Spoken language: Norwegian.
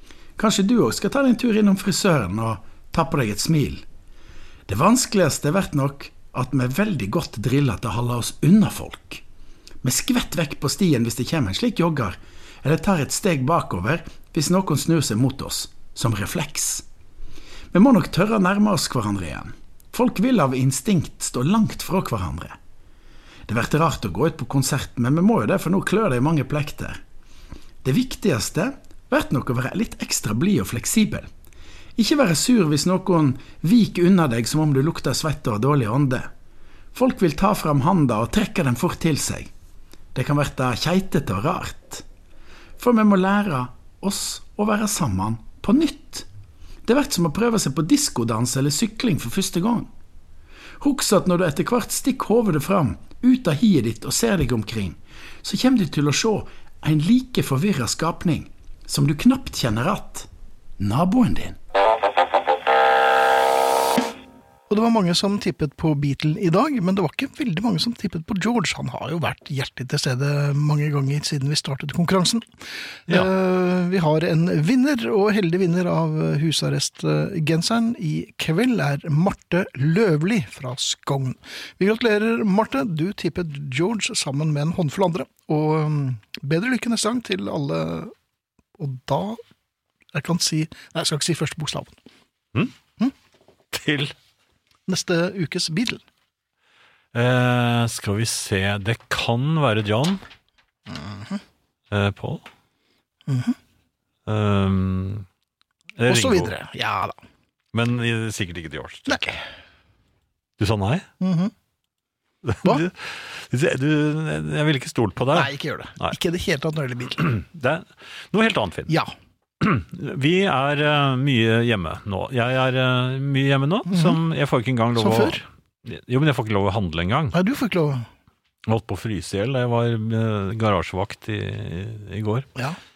Kanskje du òg skal ta deg en tur innom frisøren og ta på deg et smil. Det vanskeligste blir nok at vi er veldig godt drilla til å holde oss unna folk. Vi skvetter vekk på stien hvis det kommer en slik jogger, eller tar et steg bakover hvis noen snur seg mot oss, som refleks. Vi må nok tørre å nærme oss hverandre igjen. Folk vil av instinkt stå langt fra hverandre. Det blir rart å gå ut på konsert, men vi må jo det, for nå klør det i mange plekter. Det viktigste blir nok å være litt ekstra blid og fleksibel. Ikke være sur hvis noen viker unna deg som om du lukter svette og har dårlig ånde. Folk vil ta fram handa og trekke den fort til seg. Det kan verte keitete og rart. For vi må lære oss å være sammen på nytt. Det blir som å prøve seg på diskodans eller sykling for første gang. Husk at når du etter hvert stikker hovedet fram ut av hiet ditt og ser deg omkring, så kommer du til å se en like forvirra skapning som du knapt kjenner att naboen din. Og det var mange som tippet på Beatle i dag, men det var ikke veldig mange som tippet på George. Han har jo vært hjertelig til stede mange ganger siden vi startet konkurransen. Ja. Eh, vi har en vinner, og heldig vinner av husarrestgenseren i kveld er Marte Løvli fra Skogn. Vi gratulerer, Marte. Du tippet George sammen med en håndfull andre. Og mm, bedre lykke neste gang til alle Og da Jeg kan si Nei, jeg skal ikke si første bokstaven. Til Neste ukes Beatle. eh, Skal vi se Det kan være John. Mhm. eh, Paul. Um, eh, Og så Ringo. videre. Ja da. Men i- sikkert ikke George. tror jeg. Nei. Du sa nei? Mhm. Hva? Du, du, jeg ville ikke stolt på deg. Nei, ikke gjør det. Ah. Nei. Ikke i det hele tatt når det gjelder bil. Det er noe helt annet, Finn. Ja. Vi er eh, mye hjemme nå. Jeg er eh, mye hjemme nå, som jeg får ikke engang lov Mhm. Som å før? Jo, men jeg får ikke lov å handle engang. Nei, du får ikke lov. Jeg holdt på å fryse i hjel da jeg var eh, garasjevakt i, i går. Ja.